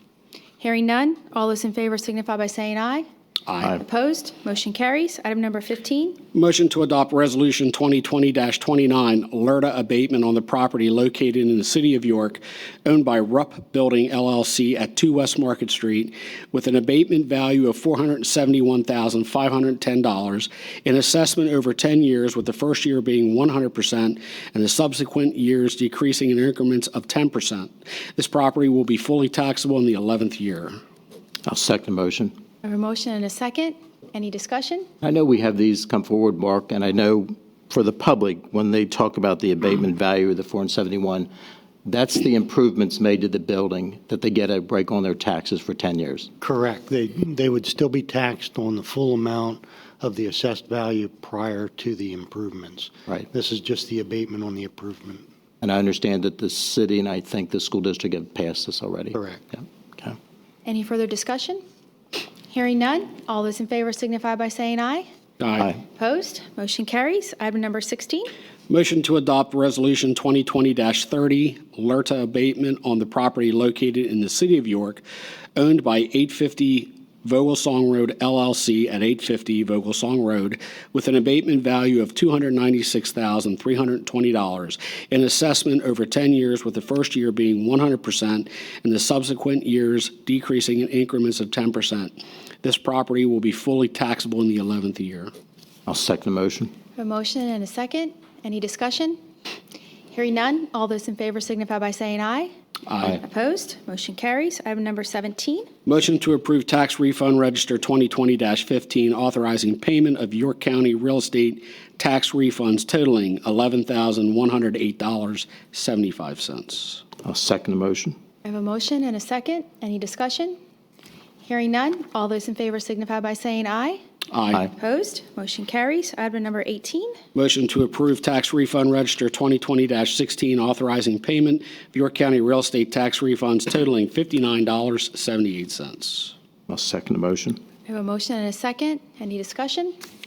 Hearing none. All those in favor signify by saying aye. Aye. Opposed? Motion carries. Item number 15. Motion to adopt Resolution 2020-29, LERTA abatement on the property located in the city of York, owned by Rupp Building LLC at 2 West Market Street, with an abatement value of $471,510, an assessment over 10 years, with the first year being 100% and the subsequent years decreasing in increments of 10%. This property will be fully taxable in the 11th year. I'll second the motion. I have a motion and a second. Any discussion? I know we have these come forward, Mark, and I know for the public, when they talk about the abatement value of the 471, that's the improvements made to the building, that they get a break on their taxes for 10 years. Correct. They, they would still be taxed on the full amount of the assessed value prior to the improvements. Right. This is just the abatement on the improvement. And I understand that the city and I think the school district have passed this already. Correct. Yeah, okay. Any further discussion? Hearing none. All those in favor signify by saying aye. Aye. Opposed? Motion carries. Item number 16. Motion to adopt Resolution 2020-30, LERTA abatement on the property located in the city of York, owned by 850 Vogelsong Road LLC at 850 Vogelsong Road, with an abatement value of $296,320, an assessment over 10 years, with the first year being 100% and the subsequent years decreasing in increments of 10%. This property will be fully taxable in the 11th year. I'll second the motion. A motion and a second. Any discussion? Hearing none. All those in favor signify by saying aye. Aye. Opposed? Motion carries. Item number 17. Motion to approve tax refund register 2020-15, authorizing payment of York County real estate tax refunds totaling $11,108.75. I'll second the motion. I have a motion and a second. Any discussion? Hearing none. All those in favor signify by saying aye. Aye. Opposed? Motion carries. Item number 18. Motion to approve tax refund register 2020-16, authorizing payment of York County real estate tax refunds totaling $59.78. I'll second the motion. I have a motion and a second. Any discussion?